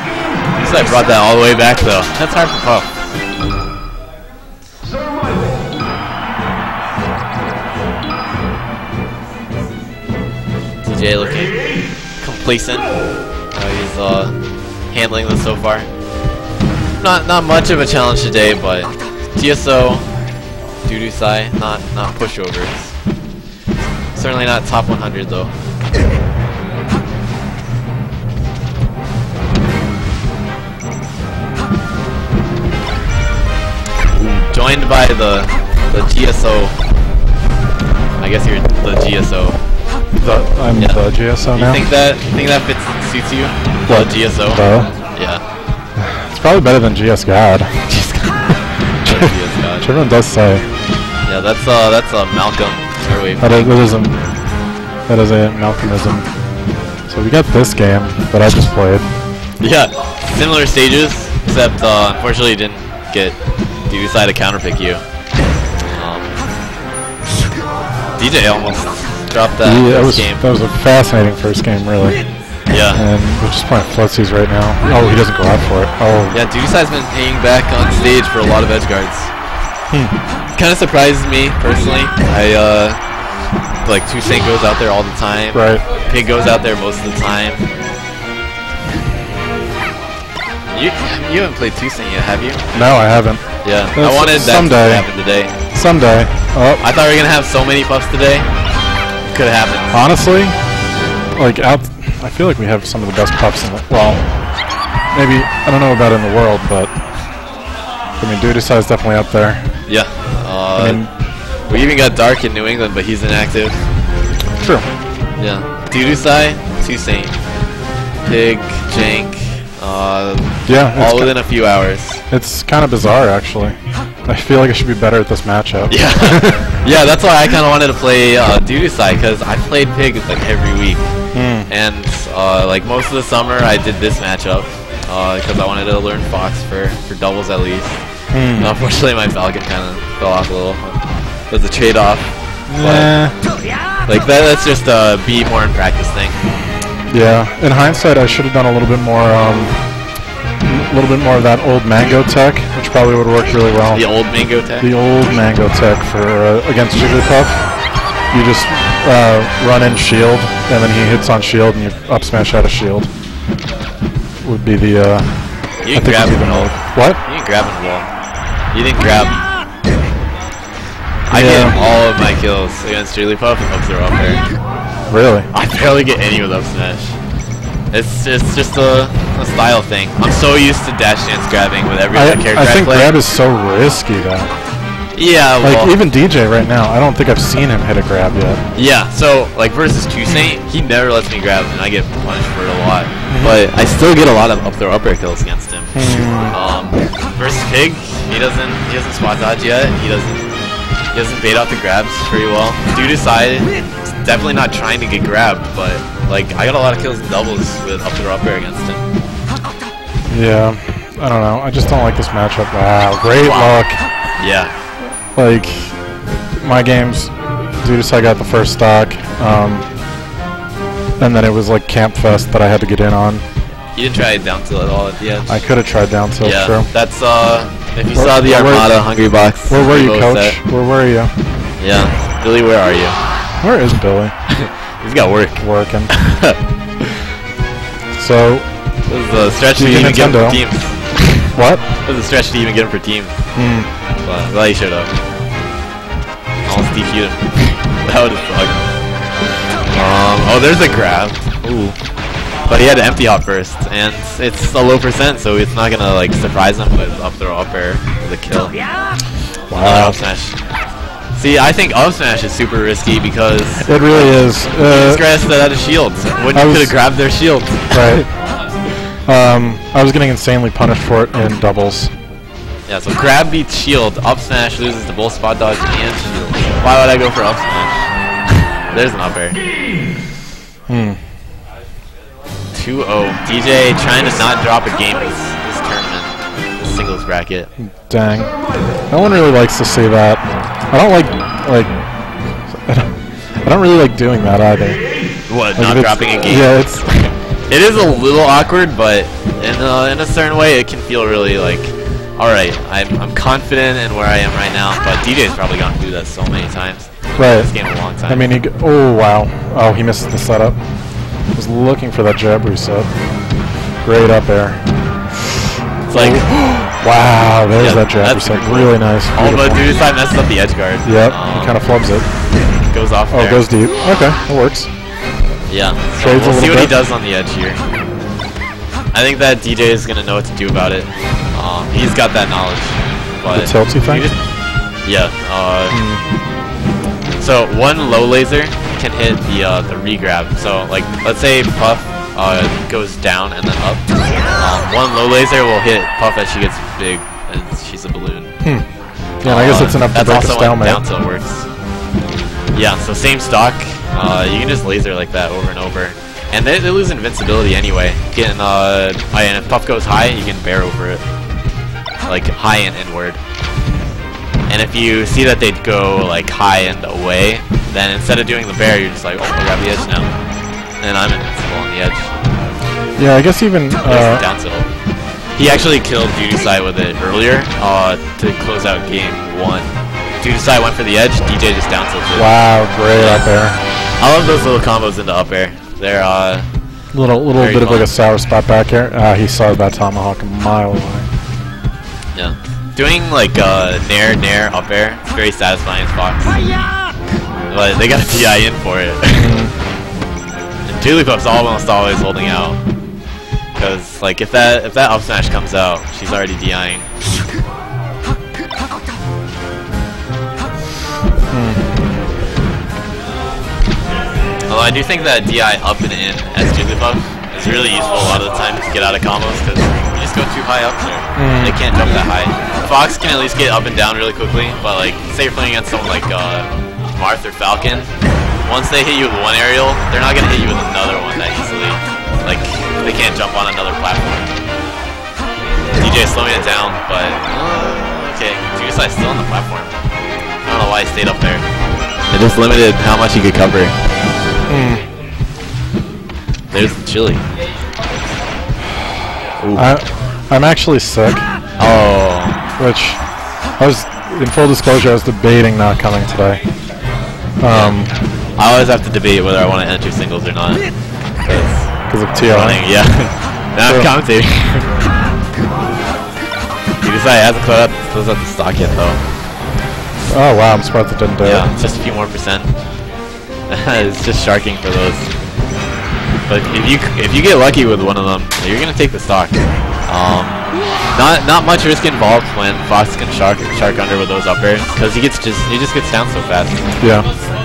Dudutsai brought that all the way back though. That's hard for Puff. DJ looking complacent. How he's uh, handling this so far. Not not much of a challenge today, but TSO, Dudutsai, not not pushovers. Certainly not top 100 though. Joined by the the GSO. I guess you're the GSO. The, I'm Yeah. the GSO You think that you think that fits suits you? What? The GSO. Bo? Yeah. It's probably better than GS God. The GS God. Which everyone does say. Yeah, that's uh that's uh Malcolm Airwave. That, is, that doesn't That is a Malcolmism. So we got this game that I just played. Yeah, similar stages, except uh, unfortunately didn't get to decide to counterpick you. Um, DJ almost dropped that Yeah, that first was game. that was a fascinating first game, really. Yeah. And we're just playing footsies right now. Oh, he doesn't go out for it. Oh, Yeah, Dudutsai's been hanging back on stage for a lot of edge guards. Hmm. Kind of surprises me personally. I uh, like Toussaint goes out there all the time. right. Pig goes out there most of the time. You you haven't played Toussaint yet, have you? No, I haven't. Yeah. I wanted that someday. to happen today. Someday. Oh, I thought we were gonna have so many puffs today. Could have happened. honestly, like out, I feel like we have some of the best pups in the. Well, maybe I don't know about in the world, but I mean, Dudutsai's definitely up there. Yeah. Uh, I mean, we even got Dark in New England, but he's inactive. true. Yeah. Dudutsai, Toussaint, Pig, Jank, uh, Yeah, all within a few hours. it's kind of bizarre actually. I feel like I should be better at this matchup. Yeah. yeah, that's why I kind of wanted to play uh, side because I played Pig like every week. Hmm. And uh, like most of the summer, I did this matchup because I wanted to learn Fox for, for doubles at least. And unfortunately, my Falcon kind of fell off a little. There's a trade-off. Nah. Like that, that's just a be more in practice thing. Yeah. In hindsight, I should have done a little bit more, um, a little bit more of that old Mango tech, which probably would have worked really well. The old Mango tech. The old Mango tech for uh, against Jigglypuff. You just uh, run in shield, and then he hits on shield, and you up smash out of shield. Would be the. Uh, You didn't grab even old. What? You can grab him wall. You didn't grab. Him. I Yeah. get all of my kills against Jigglypuff and up throw up there. Really? I barely get any with up smash. It's it's just a, a style thing. I'm so used to dash dance grabbing with every I, other character I I, think play. grab is so risky though. yeah, Like well, even DJ right now, I don't think I've seen him hit a grab yet. yeah. So like versus Toussaint, he never lets me grab, and I get punished for it a lot. Mm-hmm. But I still get a lot of up throw up air kills against him. Hmm. Um, versus Pig, he doesn't he doesn't spot dodge yet. He doesn't he doesn't bait out the grabs pretty well. Dude decided definitely not trying to get grabbed, but like I got a lot of kills in doubles with up throw up air against him. Yeah, I don't know. I just don't like this matchup. Wow, great Wow. luck. Yeah. Like my games, Dudutsai got the first stock, um, and then it was like Camp Fest that I had to get in on. You didn't try down tilt at all at the edge. I could have tried down tilt, yeah, true. that's uh. If you Where- saw the Armada Hungrybox, Where were you, Coach? Where were you? Yeah, Billy, where are you? Where is Billy? He's got work. Working. So, This is a stretch to even get him for teams. what? This is a stretch to even get him for teams. Hmm. But well, he should have. Almost DQ'd him. that would have sucked. Um, oh, there's a grab. Ooh. But he had to empty hop first, and it's a low percent, so it's not gonna like surprise him with up throw up air with a kill. Wow. up smash. See, I think up smash is super risky because It really is. Uh, guy has out of shields. When I you could have grabbed their shield. right. Um, I was getting insanely punished for it in doubles. Yeah, so grab beats shield, up smash loses to both spot dodge and shield. Why would I go for up smash? There's an up air. Hmm. 2-0. DJ trying to not drop a game this, this tournament, this singles bracket. Dang. No one really likes to see that. I don't like like. I don't, I don't really like doing that either. What, Like, not dropping a game? Yeah, it's. It is a little awkward, but in a, in a certain way, it can feel really like, alright, I'm, I'm confident in where I am right now, but DJ's probably gone through that so many times. Right. This game a long time. I mean, he. G- oh wow. Oh, he missed the setup. Was looking for that jab reset. Great up air. it's like, Wow, there's Yeah, that jab that's reset. Really nice. oh, but Beautiful. Dudutsai messes up the edge guard. Yep, Um, he kind of flubs it. goes off Oh, there. goes deep. Okay, it works. Yeah. So we'll see what he does on the edge here. I think that DJ is gonna know what to do about it. Um, he's got that knowledge. But The thing? he just- yeah. Uh, Hmm. So one low laser can hit the uh, the regrab. So like let's say Puff uh, goes down and then up. Um, one low laser will hit Puff as she gets big and she's a balloon. Hmm. Yeah, and I guess Uh, that's enough to break also when stalemate. down tilt works. Yeah, so same stock. Uh, you can just laser like that over and over. And they, they lose invincibility anyway. Getting, uh, oh, and if Puff goes high, you can bair over it. Like, high and inward. And if you see that they go, like, high and away, then instead of doing the bair, you're just like, oh, I grab the edge now. And I'm invincible on the edge. Yeah, I guess even There's uh, down tilt. He actually killed Dudutsai with it earlier uh, to close out game one. Dudutsai went for the edge, DJ just down tilted. wow, great up there. I love those little combos into up air. They're uh, Little little Very bit of like a sour spot back here. Uh, he saw that tomahawk a mile away. yeah. Doing like uh, nair nair up air, it's very satisfying as fuck. But they got a DI in for it. and Jigglypuff's almost always holding out. Cause like if that if that up smash comes out, she's already DIing. Although I do think that DI up and in as Jigglypuff is really useful a lot of the time to get out of combos because you just go too high up there. Mm. They can't jump that high. Fox can at least get up and down really quickly, but like say you're playing against someone like uh, Marth or Falcon, once they hit you with one aerial, they're not gonna hit you with another one that easily. Like they can't jump on another platform. DJ is slowing it down, but uh, okay, Dudutsai's still on the platform. I don't know why he stayed up there. It just limited how much he could cover. Hmm. There's the chili. Ooh. I, I'm actually sick, oh. which I was, in full disclosure, I was debating not coming today. Um, I always have to debate whether I want to enter singles or not. Because of TR. running, yeah. now I'm commentating. you decide it hasn't caught up, still at the stock yet though. Oh wow, I'm surprised it didn't do Yeah, it. it's just a few more percent. it's just sharking for those. But if you if you get lucky with one of them, you're gonna take the stock. Um, not not much risk involved when Fox can shark shark under with those up airs because he gets just he just gets down so fast. Yeah.